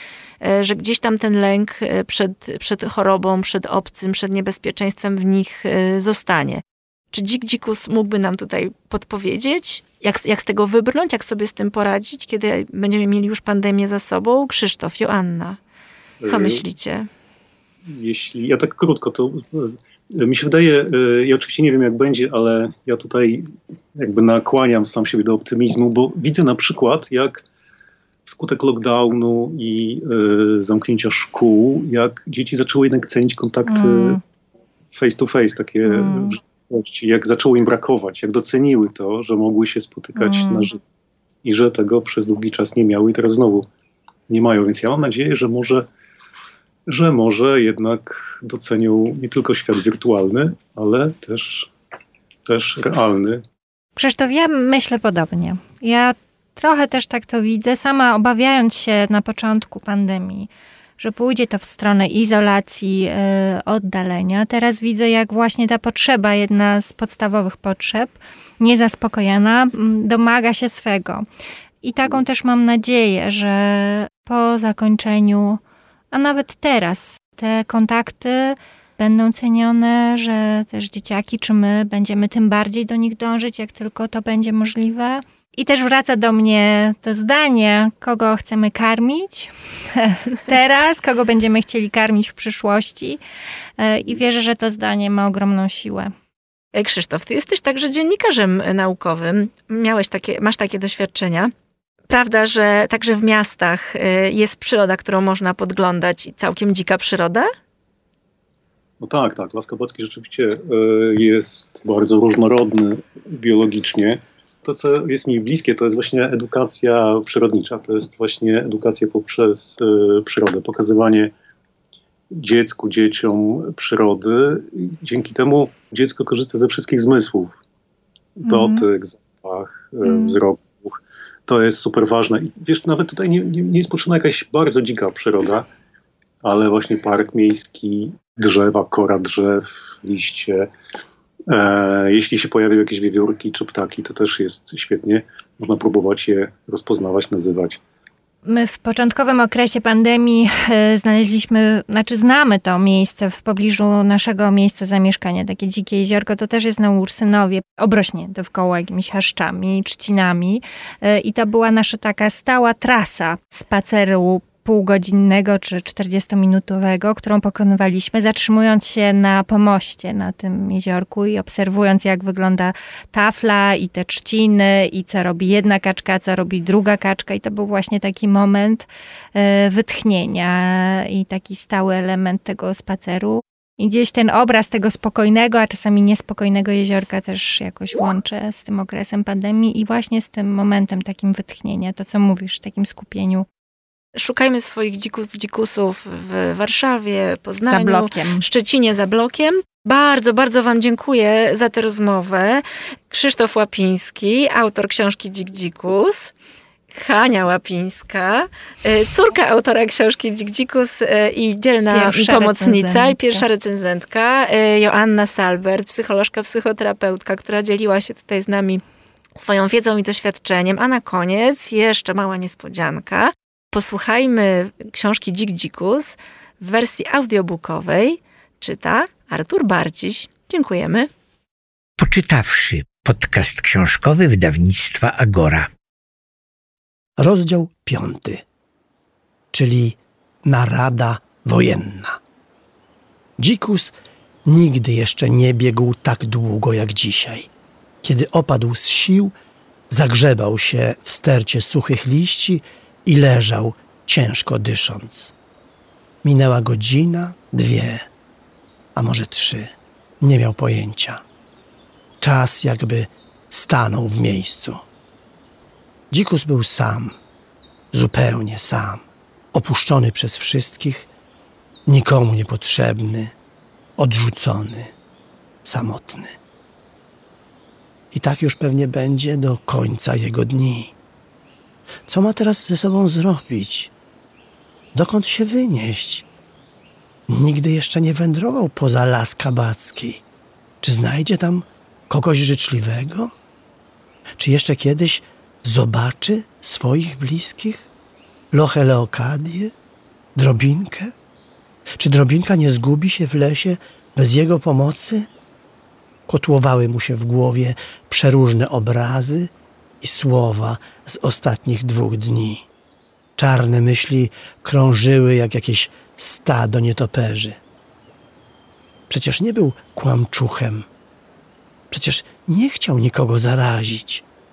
e, że gdzieś tam ten lęk e, przed, przed chorobą, przed obcym, przed niebezpieczeństwem w nich e, zostanie. Czy Dzik Dzikus mógłby nam tutaj podpowiedzieć, jak, jak z tego wybrnąć, jak sobie z tym poradzić, kiedy będziemy mieli już pandemię za sobą? Krzysztof, Joanna, co myślicie? Jeśli ja tak krótko, to mi się wydaje, y, ja oczywiście nie wiem jak będzie, ale ja tutaj jakby nakłaniam sam siebie do optymizmu, bo widzę na przykład jak wskutek lockdownu i y, zamknięcia szkół, jak dzieci zaczęły jednak cenić kontakty mm. face to face, takie mm. jak zaczęło im brakować, jak doceniły to, że mogły się spotykać mm. na żywo i że tego przez długi czas nie miały i teraz znowu nie mają. Więc ja mam nadzieję, że może że może jednak docenią nie tylko świat wirtualny, ale też, też realny. Krzysztof, ja myślę podobnie. Ja trochę też tak to widzę, sama obawiając się na początku pandemii, że pójdzie to w stronę izolacji, yy, oddalenia. Teraz widzę, jak właśnie ta potrzeba, jedna z podstawowych potrzeb, niezaspokojona, domaga się swego. I taką też mam nadzieję, że po zakończeniu, a nawet teraz, te kontakty będą cenione, że też dzieciaki czy my będziemy tym bardziej do nich dążyć, jak tylko to będzie możliwe. I też wraca do mnie to zdanie, kogo chcemy karmić teraz, kogo będziemy chcieli karmić w przyszłości. E, I wierzę, że to zdanie ma ogromną siłę. E, Krzysztof, ty jesteś także dziennikarzem naukowym. Miałeś takie, masz takie doświadczenia. Prawda, że także w miastach e, jest przyroda, którą można podglądać i całkiem dzika przyroda? No tak, tak. Las Kabacki rzeczywiście jest bardzo różnorodny biologicznie to, co jest mi bliskie, to jest właśnie edukacja przyrodnicza. To jest właśnie edukacja poprzez y, przyrodę, pokazywanie dziecku, dzieciom przyrody. Dzięki temu dziecko korzysta ze wszystkich zmysłów. Dotyk, mm. zapach, mm. wzrok. To jest super ważne. I wiesz, nawet tutaj nie, nie, nie jest potrzebna jakaś bardzo dzika przyroda, ale właśnie park miejski, drzewa, kora drzew, liście, E, jeśli się pojawią jakieś wiewiórki czy ptaki, to też jest świetnie. Można próbować je rozpoznawać, nazywać. My w początkowym okresie pandemii e, znaleźliśmy, znaczy znamy to miejsce w pobliżu naszego miejsca zamieszkania, takie dzikie jeziorko, to też jest na Ursynowie, obrośnięte wkoło jakimiś haszczami, trzcinami. E, i to była nasza taka stała trasa spaceru półgodzinnego czy 40-minutowego, którą pokonywaliśmy, zatrzymując się na pomoście na tym jeziorku i obserwując, jak wygląda tafla i te trzciny, i co robi jedna kaczka, co robi druga kaczka. I to był właśnie taki moment e, wytchnienia i taki stały element tego spaceru. I gdzieś ten obraz tego spokojnego, a czasami niespokojnego jeziorka też jakoś łączę z tym okresem pandemii i właśnie z tym momentem takim wytchnienia, to co mówisz, takim skupieniu Szukajmy swoich dzików, dzikusów w Warszawie, Poznaniu, za. Szczecinie, za blokiem. Bardzo, bardzo Wam dziękuję za tę rozmowę. Krzysztof Łapiński, autor książki Dzik Dzikus. Hania Łapińska, y, córka autora książki Dzik Dzikus y, i dzielna pierwsza pomocnica recenzentka. i pierwsza recenzentka, y, Joanna Salbert, psycholożka, psychoterapeutka, która dzieliła się tutaj z nami swoją wiedzą i doświadczeniem. A na koniec jeszcze mała niespodzianka. Posłuchajmy książki Dzik Dzikus w wersji audiobookowej. Czyta Artur Barciś. Dziękujemy. Poczytawszy podcast książkowy wydawnictwa Agora. Rozdział piąty, czyli narada wojenna. Dzikus nigdy jeszcze nie biegł tak długo jak dzisiaj. Kiedy opadł z sił, zagrzebał się w stercie suchych liści i leżał, ciężko dysząc. Minęła godzina, dwie, a może trzy. Nie miał pojęcia. Czas jakby stanął w miejscu. Dzikus był sam, zupełnie sam, opuszczony przez wszystkich, nikomu niepotrzebny, odrzucony, samotny. I tak już pewnie będzie do końca jego dni. Co ma teraz ze sobą zrobić? Dokąd się wynieść? Nigdy jeszcze nie wędrował poza las kabacki. Czy znajdzie tam kogoś życzliwego? Czy jeszcze kiedyś zobaczy swoich bliskich? Lochę Leokadię? Drobinkę? Czy drobinka nie zgubi się w lesie bez jego pomocy? Kotłowały mu się w głowie przeróżne obrazy i słowa z ostatnich dwóch dni. Czarne myśli krążyły jak jakieś stado nietoperzy. Przecież nie był kłamczuchem. Przecież nie chciał nikogo zarazić.